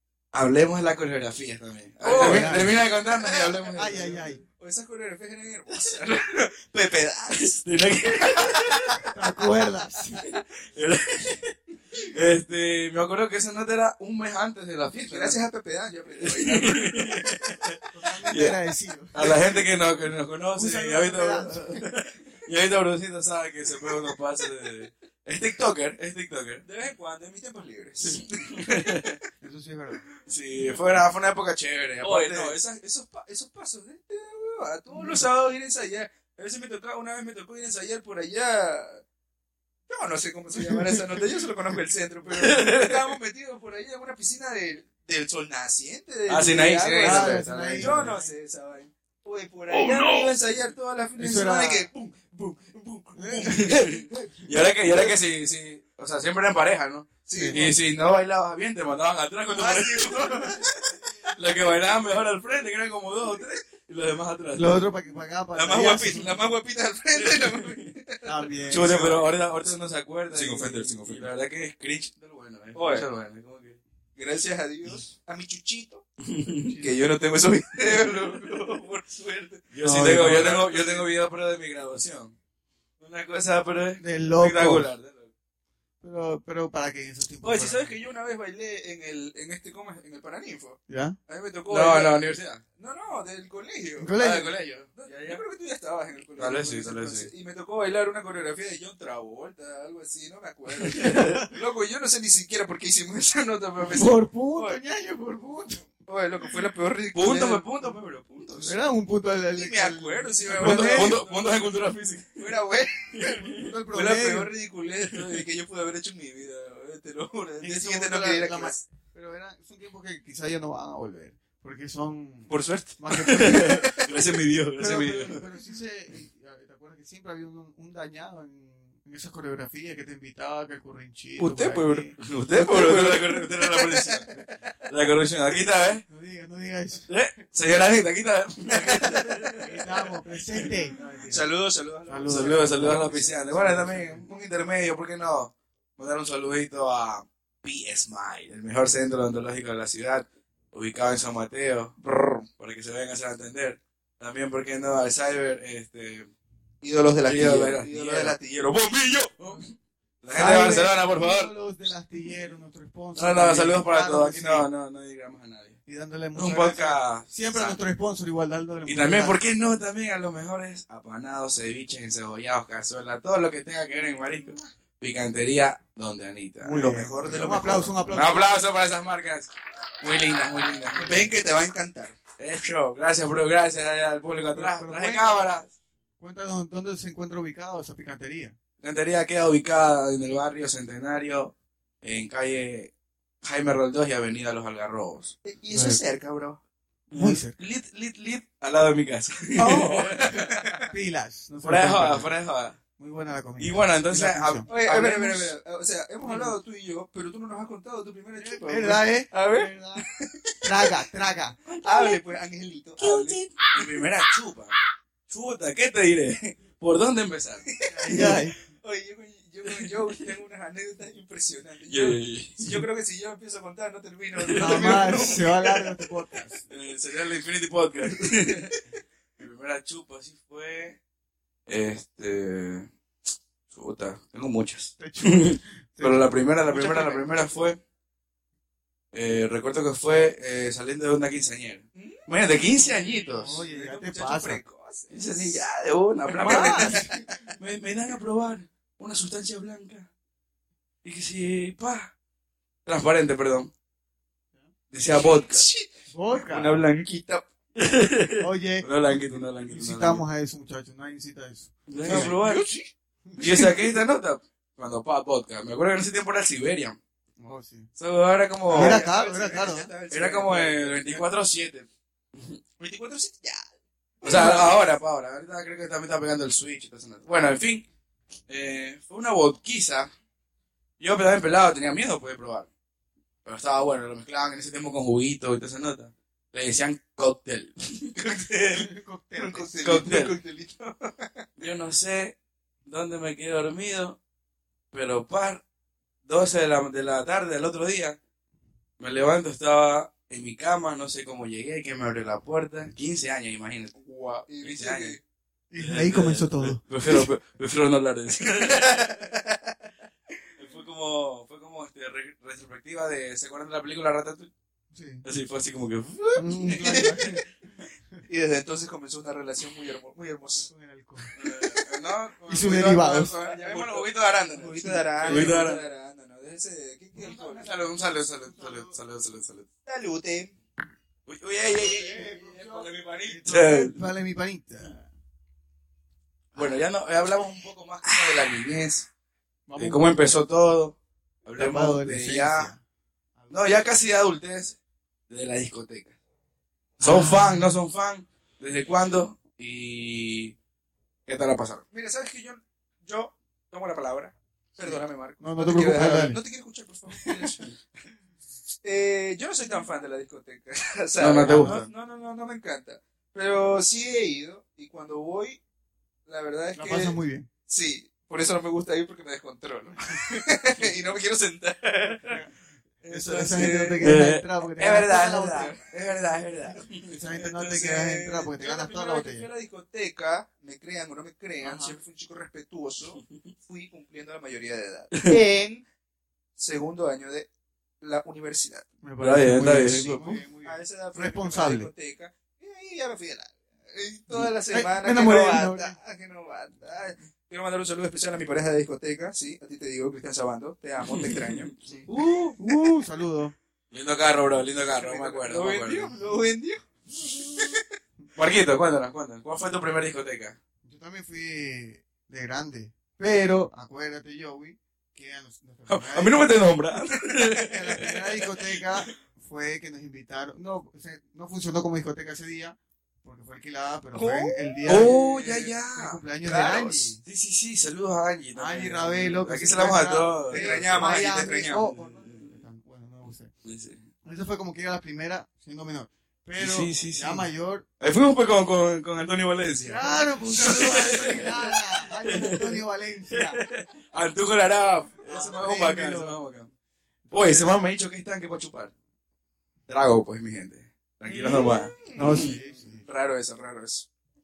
Hablemos de la coreografía también. A ver, Oh, termi- ya. termina de contarnos y hablemos de Ay, ay, ay. O esas coreografías eran hermosas. Pepe Dance. De la que- ¿Te acuerdas? Este, me acuerdo que esa nota era un mes antes de la fiesta. Gracias a Pepe Dance yo aprendí a bailar. Totalmente Ya. agradecido. A la gente que nos, que nos Un conoce, saludo y ahorita, a Pepe y ahorita Brucito sabe que se fue unos pases de... Es TikToker, es TikToker. De vez en cuando, en mis tiempos libres. Eso sí es verdad. Sí, fue una, fue una época chévere. Oye, Aparte, no, esas- esos, pa- esos pasos de de la huevada, todos los sábados ir a ensayar. A veces me tocaba, una vez me tocó ir a ensayar por allá. Yo no sé cómo se llamará esa nota, yo solo conozco el centro, pero estábamos metidos por allá en una piscina del, del sol naciente. Del, Ah, Sinaí, de Sinaí, algo Sinaí, así. Sinaí. Yo no Oh, sé esa vaina. Oye, por allá me iba a ensayar todas las fines de Eso era- semana y que pum, pum, pum, pum. Eh, y ahora que, y ahora que sí, sí, o sea, siempre eran pareja, ¿no? Sí, Y si no bailabas bien, te mandaban atrás con tu Ah, pareja. Los que bailaban mejor al frente, que eran como dos o tres, y los demás atrás. Los otros para que pagaban para la más guapita, la más guapita al frente. la más- También. Chute, pero ahorita, ahorita no se acuerda. Sin y- ofender, sin y ofender. La verdad que es cringe del bueno, ¿eh? Oye. Es del bueno, como que... Gracias a Dios, a mi chuchito, que yo no tengo esos videos, loco, por suerte. Yo No, sí tengo, no, yo no. tengo, yo tengo video pero de mi graduación. Una cosa, pero es De loco. espectacular. de loco. Pero, pero para que en esos tiempos. Oye, si fuera- sabes que yo una vez bailé en el, en este, ¿cómo es? En el Paraninfo. ¿Ya? A mí me tocó. No, no, bailar- universidad. No, no, del colegio. ¿En Ah, colegio? de colegio. No, Ya, Yo ya. creo que tú ya estabas en el colegio. Tal vez sí, en ese tal vez entonces. Y me tocó bailar una coreografía de John Travolta, algo así, no me acuerdo. loco, yo no sé ni siquiera por qué hicimos esa nota para empezar. Por punto, ñaño, por punto. Oye, loco, fue la peor ridícula. Punto, pues, punto, pues, pero punto. Era un punto al. Ni me acuerdo si me Punto, Promedio. punto, punto de cultura física. Era bueno. punto al Fue la promedio. peor ridiculez ¿no? de que yo pude haber hecho en mi vida, ¿no? te lo juro. El En día ese siguiente no momento quería la- ir a la clase. Pero eran, son tiempos que quizás ya no van a volver. Porque son. Por suerte. Más que pero, Gracias a mi Dios, gracias a pero, mi Dios. pero sí se. ah, ¿Te acuerdas que siempre había un, un dañado en, en esas coreografías que te invitaba, que el currinchito? Usted, por pues, aquí? bro. Usted, pues, bro. La corru- usted era la corrupción. La corrupción. Aquí está, ¿eh? No digas, no digas eso. ¿Eh? Señora Anita, aquí está. Aquí Estamos, presente. Saludos, saludos. a la- Saludos. Saludos, saludos a los oficiales. Bueno, también un intermedio, ¿por qué no? Mandar un saludito a P. Smile, el mejor centro odontológico de la ciudad, ubicado en San Mateo, brr, para que se vayan a hacer atender. También, ¿por qué no? Al Cyber, este. Ídolos del Ídolos del astillero. astillero. Ídolos del astillero. ¡Bombillo! La gente de Barcelona, por favor. Saludos del astillero, nuestro sponsor. No, no, también. saludos para Claro todos. que Aquí sí. no, no, no digamos a nadie. Y dándole Es un muchas gracias. podcast. Siempre a sano. nuestro sponsor, igual dándole Y muchas también, ¿por gracias. qué no? También a los mejores apanados, ceviches, encebollados, cazuela, todo lo que tenga que ver en marisco. Picantería Donde Anita. Muy lo bien. mejor de lo Eh, Un mejor. aplauso, un Un aplauso. aplauso para esas marcas. Muy lindas, muy lindas. Ven que te va a encantar. Eso, gracias, bro. Gracias al público atrás. Pero, pero Traje bueno. cámara. Cuéntanos dónde se encuentra ubicado esa picantería. Picantería queda ubicada en el barrio Centenario, en calle Jaime Roldós y avenida Los Algarrobos. Y eso es cerca, bro. Muy cerca. Lit, lit, lit, al lado de mi casa. Pilas. No se Oh. fuera de lo joda, pierdan. fuera de joda. Muy buena la comida. Y bueno, entonces. Y la a- canción. Oye, a ver, a ver, a hablemos- ver. O sea, hemos hablado tú y yo, pero tú no nos has contado tu primera chupa. pues. ¿Verdad, eh? A ver, ¿Verdad? Traga, traga. hable pues, Angelito. hable. Mi primera chupa. Chuta, ¿qué te diré? ¿Por dónde empezar? Ay, ay. Oye, yo, con- yo, con Joe tengo unas anécdotas impresionantes. Yo, yo creo que si yo empiezo a contar, no termino. No termino Jamás se va a largo este podcast. Eh, Sería el Infinity Podcast. Mi primera chupa sí fue. Este. Chuta, tengo muchas. Te Pero la primera, la Muchas primera, la primeras. primera fue. eh, recuerdo que fue eh, saliendo de una quinceañera. Mm. Imagínate, 15 añitos. Oye, ya te Muchacho pasa. precoz. Y dice así, ya, de una, Más. me, me dan a probar una sustancia blanca. Y que si, pa, transparente, perdón. Decía vodka. Vodka. Una blanquita. Oye, Una blanquita, una blanquita. una incitamos a eso, muchachos. Nadie incita eso. blanquita. Me dan a probar. Y yo saqué esta nota cuando pa, vodka. Me acuerdo que en ese tiempo era el Siberian. Oh, sí. Eso era como, Era era, caro, era caro, como el 24-7. 24-7, ya. O sea, ahora, pa, ahora. Ahorita creo que también está pegando el Switch. y todo eso. Bueno, en fin. eh, fue una vodquiza. Yo también pelado, tenía miedo pues, de probar. Pero estaba bueno, lo mezclaban en ese tiempo con juguito y toda esa nota. Le decían cóctel. Un cóctel, Cóctel. un coctelito. Yo no sé dónde me quedé dormido, pero par 12 de la, de la tarde del otro día, me levanto, estaba en mi cama, no sé cómo llegué, que me abrió la puerta. 15 años, imagínate. Guau, Y me 15 años. dice Y ahí comenzó todo. Prefiero, pre- prefiero no hablar de eso. fue como, fue como este, re- retrospectiva de. ¿Se acuerdan de la película Ratatouille? Sí. Así fue así como que. Mm, claro. que- Y desde entonces comenzó una relación muy, hermo- muy hermosa. Con el alcohol. ¿No? Y sus Juguito- derivados. ¿eh? Llamémoslo juguito juguito de de arándano. Juguito de arándano. Juguito Juguito de de arándano. arándano. Déjese. ¿Qué qué alcohol? Un saludo, un saludo, salud, salud, salud, salud, salud. Salute. Uy, uy, ey, ey, ey. Vale, mi panita. Bueno, ya, no, ya hablamos un poco más como de la niñez, de Vamos Eh, cómo em- empezó todo. Llamado Hablamos de ya. adolescencia. No, ya casi de adultez, de la discoteca. ¿Son fan, no son fan? ¿Desde cuándo? ¿Y qué tal la pasaron? Mira, ¿sabes que yo, yo tomo la palabra? Perdóname, Marco. No, no te quiero preocupes, dejar- dale. no te quiero escuchar, por favor. Eh, yo no soy tan fan de la discoteca. ¿sabes? No, no te gusta. No, no, no, no me encanta. Pero sí he ido y cuando voy, la verdad es La que... pasas muy bien. Sí, por eso no me gusta ir porque me descontrolo. y no me quiero sentar. Esa, Entonces, esa gente no te queda eh, entrar porque te Es ganas verdad, es toda la verdad, es verdad, es verdad. botella. Esa gente no te Entonces, queda entrar porque te yo la ganas toda la primera vez que fui botella. a la discoteca, me crean o no me crean, Ajá. siempre fui un chico respetuoso, fui cumpliendo la mayoría de edad. En segundo año de la universidad. Me bien, muy está bien, sí, loco. muy bien, muy bien. A esa edad fui a la Responsable. primera discoteca, y ahí ya me fui a la... Y toda la Ay, semana, me que enamoré, no me bata, que no bata. Quiero mandar un saludo especial a mi pareja de discoteca, sí, a ti te digo, Cristian Sabando, te amo, te extraño. Sí. Uh, uh, saludo. Lindo carro, bro, lindo carro, me acuerdo, Lo me vendió, acuerdo. lo vendió. Marquito, cuéntanos, cuéntanos. ¿Cuál fue tu primera discoteca? Yo también fui de grande. Pero, acuérdate, Joey, que a, nos- nuestra primera A mí no me te nombra. discoteca- la primera discoteca fue que nos invitaron. No, o sea, no funcionó como discoteca ese día, porque fue alquilada, pero fue en el día Oh, de- ya, del ya. cumpleaños de Claro, Angie. Sí, sí, sí, saludos a Angie. también. Angie Ravelo. que Aquí se saludamos a encuentra todos. Te en extrañamos, Angie, te Miami. extrañamos. Oh, oh, no, bueno, no lo sé. Sí, sí. Esa fue como que era la primera, siendo menor. Pero Sí, sí, sí, ya sí. mayor. Ahí fuimos pues con, con, con Antonio Valencia. Claro, pues un saludo a Antonio Lara, a Antonio Valencia. Antuco Larab. Ese man es un bacán, ese man Dímelo. es un bacán. Oye, ese man me ha dicho que están que para chupar. Trago, pues, mi gente. Tranquilo nomás. No, sí, sí. Raro eso, raro eso.